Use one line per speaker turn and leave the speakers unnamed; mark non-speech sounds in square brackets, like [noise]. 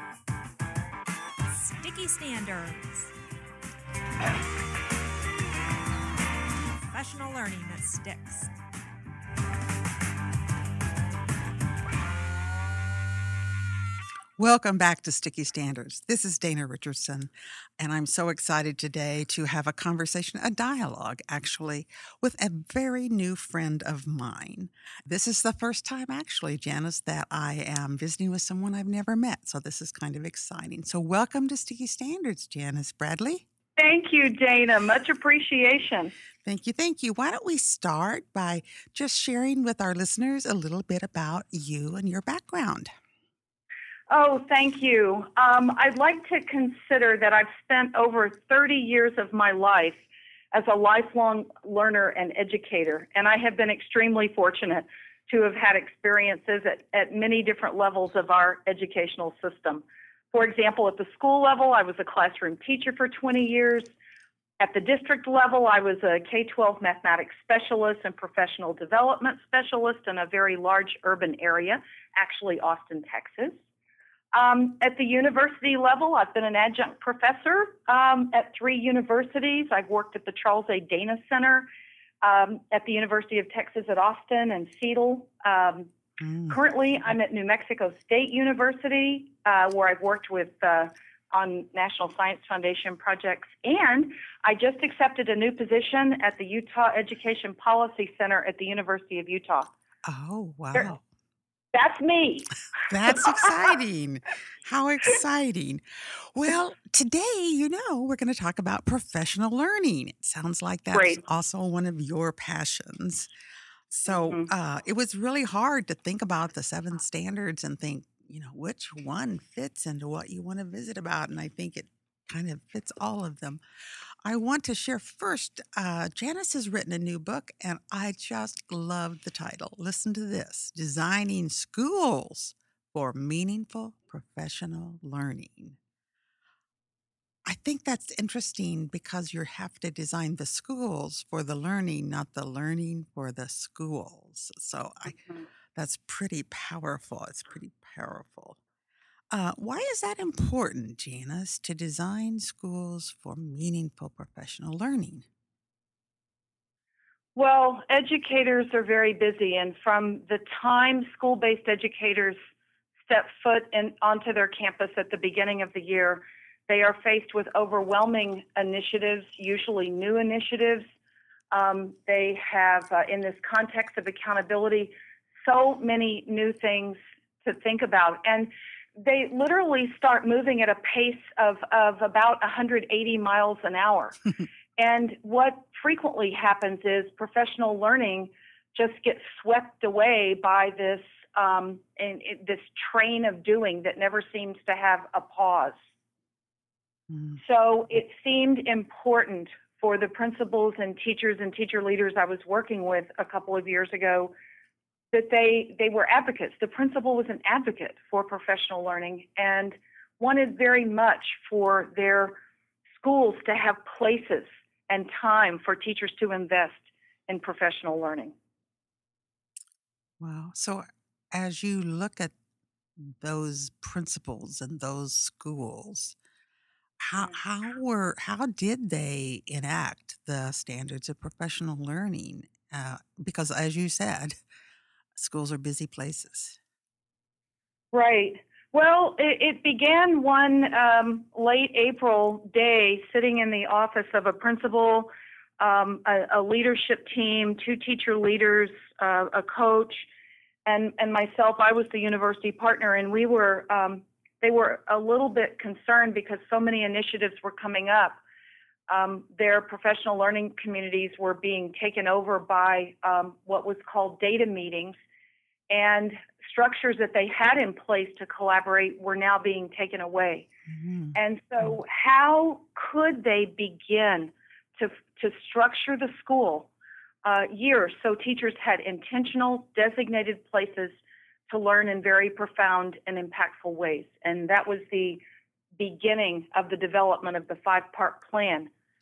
Sticky Standards. Professional learning that sticks.
Welcome back to Sticky Standards. This is Dana Richardson, and I'm so excited today to have a conversation, a dialogue actually, with a very new friend of mine. This is the first time, actually, Janice, that I am visiting with someone I've never met. So this is kind of exciting. So, welcome to Sticky Standards, Janice Bradley.
Thank you, Dana. Much appreciation.
Thank you. Thank you. Why don't we start by just sharing with our listeners a little bit about you and your background?
Oh, thank you. Um, I'd like to consider that I've spent over 30 years of my life as a lifelong learner and educator, and I have been extremely fortunate to have had experiences at, at many different levels of our educational system. For example, at the school level, I was a classroom teacher for 20 years. At the district level, I was a K 12 mathematics specialist and professional development specialist in a very large urban area, actually, Austin, Texas. Um, at the university level, I've been an adjunct professor um, at three universities. I've worked at the Charles A. Dana Center um, at the University of Texas at Austin and Seattle. Mm. Currently, I'm at New Mexico State University, uh, where I've worked with uh, on National Science Foundation projects, and I just accepted a new position at the Utah Education Policy Center at the University of Utah.
Oh, wow. There,
that's me.
That's exciting. [laughs] How exciting. Well, today, you know, we're going to talk about professional learning. It sounds like that's Great. also one of your passions. So mm-hmm. uh, it was really hard to think about the seven standards and think, you know, which one fits into what you want to visit about. And I think it kind of fits all of them. I want to share first. Uh, Janice has written a new book, and I just love the title. Listen to this Designing Schools for Meaningful Professional Learning. I think that's interesting because you have to design the schools for the learning, not the learning for the schools. So I, mm-hmm. that's pretty powerful. It's pretty powerful. Uh, why is that important, Janice, to design schools for meaningful professional learning?
Well, educators are very busy, and from the time school based educators step foot in, onto their campus at the beginning of the year, they are faced with overwhelming initiatives, usually new initiatives. Um, they have, uh, in this context of accountability, so many new things to think about. And they literally start moving at a pace of, of about 180 miles an hour. [laughs] and what frequently happens is professional learning just gets swept away by this um, and it, this train of doing that never seems to have a pause. Mm. So it seemed important for the principals and teachers and teacher leaders I was working with a couple of years ago that they they were advocates. The principal was an advocate for professional learning and wanted very much for their schools to have places and time for teachers to invest in professional learning.
Wow. So as you look at those principals and those schools, how mm. how were how did they enact the standards of professional learning? Uh, because as you said, schools are busy places.
Right. Well, it, it began one um, late April day, sitting in the office of a principal, um, a, a, leadership team, two teacher leaders, uh, a coach, and and myself. I was the university partner, and we were. Um, they were a little bit concerned because so many initiatives were coming up. Um, their professional learning communities were being taken over by um, what was called data meetings, and structures that they had in place to collaborate were now being taken away. Mm-hmm. And so, how could they begin to, to structure the school uh, years so teachers had intentional, designated places to learn in very profound and impactful ways? And that was the beginning of the development of the five part plan